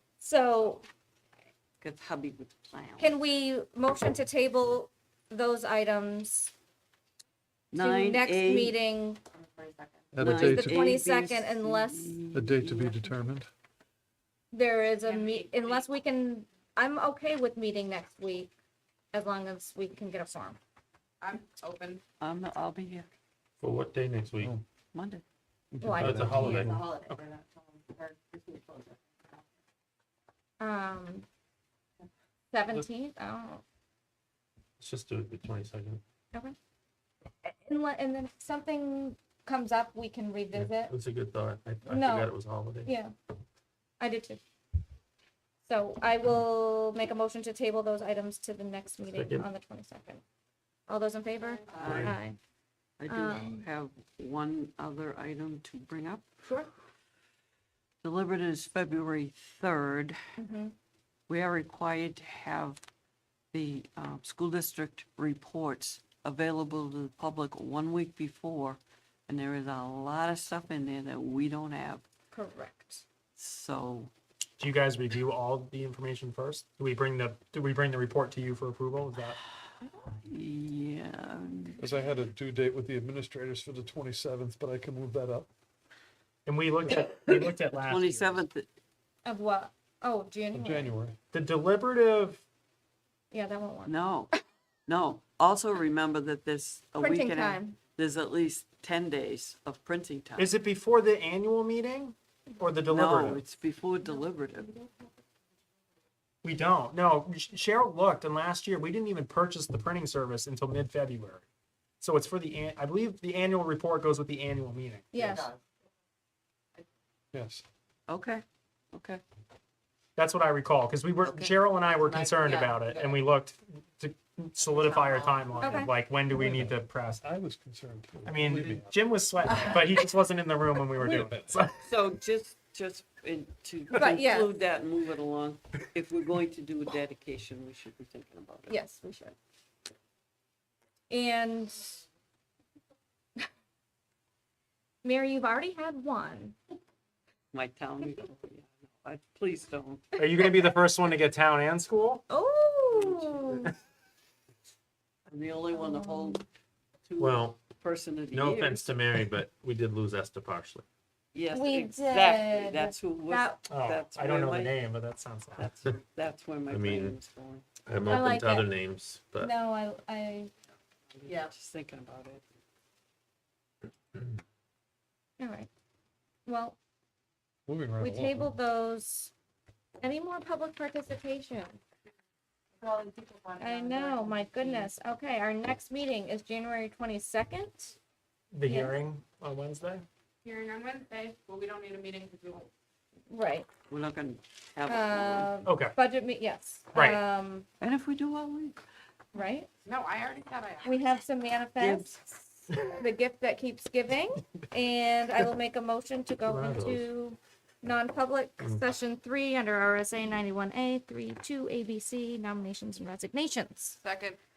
So because hubby was plowing. can we motion to table those items to Nine, next A, meeting? At a nine, date, The to- 22nd, A, B, unless- C, a date to E, be F. determined. There is a meet, unless we can, I'm okay with meeting next week, as long as we can get a form. I'm open. I'm, I'll be here For what day next week? Oh. Monday. Well, I- That's a holiday. The holiday, Okay. we're not telling- or this week closer. Um, seventeenth, I don't know. Let's just do it the twenty-second. Unle- And then if something comes up, we can revisit. That's a good thought. I, I No. forgot it was a holiday. Yeah, I did too. So I will make a motion to table those items to the next meeting Second. on the twenty-second. All those in favor? Aye. I do Um, have one other item to bring up. Sure. Delivered is February third. Mhm. We are required to have the uh, school district reports available to the public one week before. And there is a lot of stuff in there that we don't have. Correct. So Do you guys review all the information first? Do we bring the, do we bring the report to you for approval? Is that? Yeah, Because I had a due date with the administrators for the 27th, but I can move that up. And we looked at, we looked at last year. twenty-seventh, Of what? Oh, In January. January, The deliberative, Yeah, that won't work. no, no. Also remember that there's a week Printing and a, time. there's at least ten days of printing time. is it before the annual meeting or the No, deliberative? it's before deliberative. We don't. No, Sh- Cheryl looked and last year we didn't even purchase the printing service until mid-February. So it's for the, an- I believe the annual report goes with the annual meeting. Yes. yes. Okay, okay. That's what I recall, because we were, Okay. Cheryl and I were And I- concerned yeah, about it, yeah. and we looked to solidify our timeline, Okay. of like, when do we need to press? I was concerned. too. I Believe me. mean, Jim was sweating, but he just wasn't in the room when we were Wait a doing minute. it, so. So just, just in- to Right, yeah. conclude that and move it along, if we're going to do a dedication, we should be thinking about it. Yes, we should. And Mary, you've already had one. My town, meeting, yeah, no, I- please don't. Are you gonna be the first one to get town and school? Oh. I'm the only one to hold two Well, person of the year. no offense to Mary, but we did lose Esther partially. Yes, We exactly. did. That's who was, That, Oh, That's I don't where know my- the name, but that sounds like. that's, that's where my I brain mean, was going. I'm I open like to other it. names, but no, I, I, Yeah. Just thinking about it. all right. Well, Moving right we along. tabled those. Any more public participation? Well, and people want to I go to know, work. my goodness. Okay, our next meeting is January twenty-second. The Yeah. hearing on Wednesday? Hearing on Wednesday, but we don't need a meeting because we won't. Right, We're not gonna have it. long. uh, Okay, budget meet, yes. Oh. Right. Um, And if we do, I'll leave. right? No, I already said I. We have some manifests, the gift that keeps giving, and I will make a motion to go Wow. into non-public session three under RSA ninety-one A, three, two, ABC, nominations and resignations. Second,